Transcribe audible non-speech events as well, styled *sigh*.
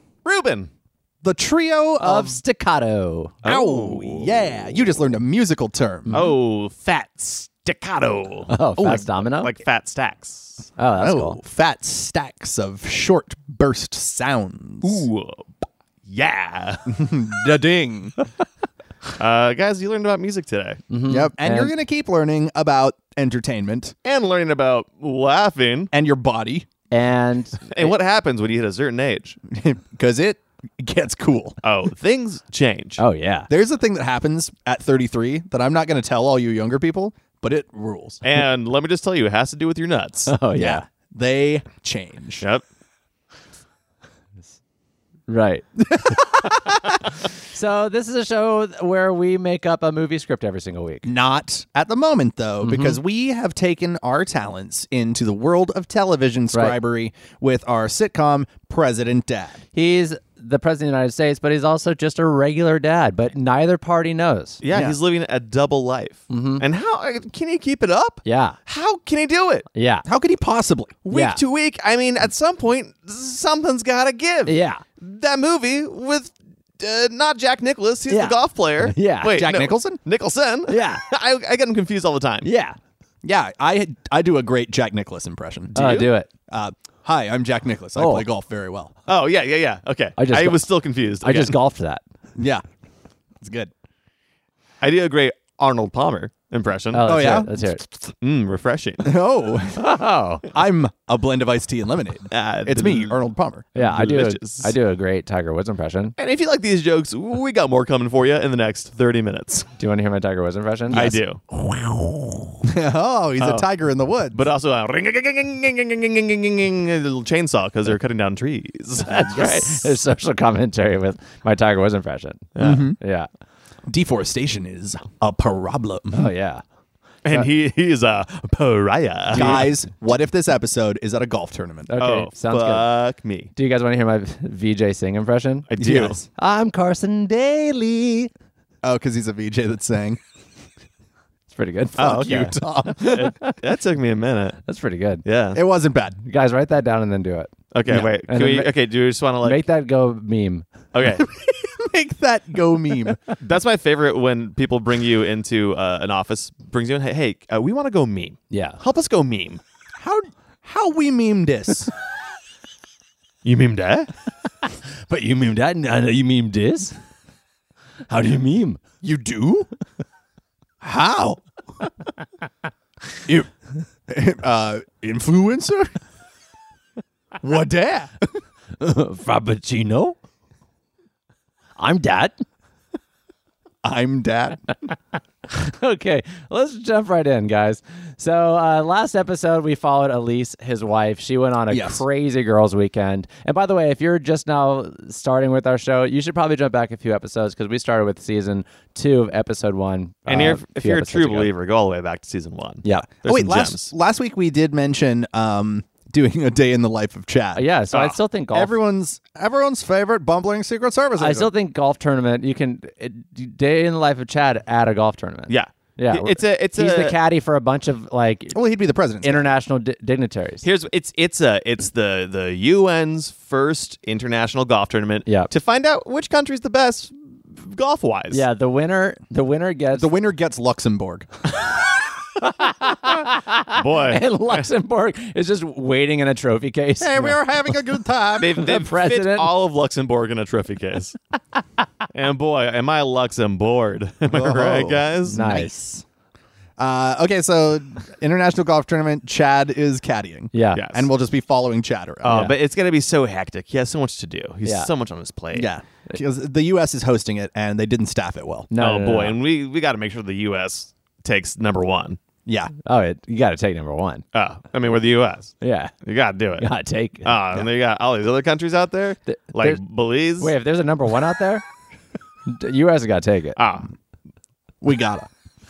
Ruben. the trio of staccato. Oh. yeah! You just learned a musical term. Oh, fat staccato. Oh, fast domino. Like fat stacks. oh, that's oh, cool. fat stacks of short burst sounds. Ooh. *laughs* Yeah. da ding. uh, guys, you learned about music today Mm-hmm. Yep. And, you're And- going to keep learning about entertainment and learning about laughing and your body *laughs* And and what happens when you hit a *laughs* certain age. because it gets cool. Oh, things change. oh yeah, There's a thing that happens at 33 that I'm not going to tell all you younger people, but it rules. And let me just tell you, it has to do with *laughs* your nuts. oh yeah, They change. yep. right. so this is a show where we make up a movie script every single week. Not at the moment, though, Mm-hmm. because we have taken our talents into the world of television scribery with our sitcom, President Dad. He's the president of the United States, but he's also just a regular dad. But neither party knows. Yeah, he's living a double life. And how uh, can he keep it up? Mm-hmm. Yeah, How can he do it? yeah, How could he possibly? Week Yeah. to week, I mean, at some point, something's got to give. yeah. that movie with uh, not Jack Nicholas, he's Yeah. the golf player. *laughs* Yeah. wait, Jack no, Nicholson? Nicholson. Yeah. *laughs* I, I get him confused all the time. Yeah. Yeah, I I do a great Jack Nicholas impression. Do, uh, do it. Uh, hi, I'm Jack Nicholas. I Oh. play golf very well. Oh yeah, yeah, yeah. Okay, I I, just got- was still confused. I just again. golfed that. Yeah, it's good. I do a great Arnold Palmer impression. Uh, Oh, let's hear yeah? it, let's hear it. Mm, refreshing. *laughs* Oh, Oh, I'm a blend of iced tea and *laughs* lemonade. Ah, it's me, Arnold Palmer. yeah. I do. A, Delicious. I do a great Tiger Woods impression. and if you like these jokes, we got more coming for you in the next thirty minutes. Do you want to hear my Tiger Woods impression? I Yes. do, *laughs* oh, he's a tiger in the woods. uh, but also a ring a little chainsaw because they're cutting down *laughs* trees. That's Right. There's social commentary with my Tiger Woods impression. Yeah. Yeah. deforestation is a *laughs* problem. Oh yeah. *laughs* And he he is a pariah. Guys, what if this episode is at a golf tournament? Okay. oh, sounds good. fuck me. *laughs* Do you guys want to hear my VJ Singh impression? I do. Yes. I'm Carson Daly. Oh, because he's a VJ that's *laughs* saying, It's pretty good. Oh, "Fuck you, okay. *laughs* Tom." That took me a minute. That's pretty good. Yeah. it wasn't bad. You guys write that down and then do it. Okay, wait. And Can then we, ma- okay, do we just want to like? Make that go meme. *laughs* okay, *laughs* Make that go meme. that's my favorite when people bring you into uh, an office, brings you in. Hey, hey uh, we want to go meme. Yeah. Help us go meme. How how we meme this? You meme that? But you meme that? No, you meme this? How do you meme? You do? How? you uh influencer? What *laughs* that? Frappuccino? I'm dad. I'm that. *laughs* okay, let's jump right in, guys. So uh, last episode, we followed Elise, his wife. She went on a Yes. crazy girls' weekend. And by the way, if you're just now starting with our show, you should probably jump back a few episodes because we started with season two of episode one. And uh, if, if few you're a episodes true ago. believer, go all the way back to season one. yeah, There's oh wait, some last gems. last week we did mention um doing a day in the life of Chad. Uh, yeah. So Ah, I still think golf. Everyone's everyone's favorite bumbling secret service. I agent. still think golf tournament. You can it, day in the life of Chad at a golf tournament. Yeah. yeah. He- It's a it's He's a the caddy for a bunch of like well, he'd be the president. international di- dignitaries. Here's it's it's a it's the the UN's first international golf tournament. Yeah. To find out which country's the best golf wise. yeah, the winner. The winner gets the *laughs* winner gets Luxembourg. *laughs* Boy. *laughs* and Luxembourg is just waiting in a trophy case. hey, we are having a good time. *laughs* *laughs* They've, they've fit president. all of Luxembourg in a trophy case. and boy, am I Luxembourg. *laughs* Am I right, Oh. guys? Nice. Uh, okay, so international golf tournament. Chad is caddying. Yeah. Yes. and we'll just be following Chad around. Oh, Yeah. but it's gonna be so hectic. He has so much to do. He's Yeah. so much on his Oh. plate. Yeah, because the U.S. is hosting it, and they didn't staff it well. No, no, oh no, boy, no. and we we got to make sure the U.S. takes number one. Yeah, Oh, it, you got to take number one. Oh, I mean, we're the U.S. Yeah. *laughs* You got to do it. Got to take. Ah. Oh, and they got all these other countries out there, like there's- Belize. Wait, if there's a *laughs* Ah. number one out there, d- U.S. got to take it. Ah, we gotta. *laughs*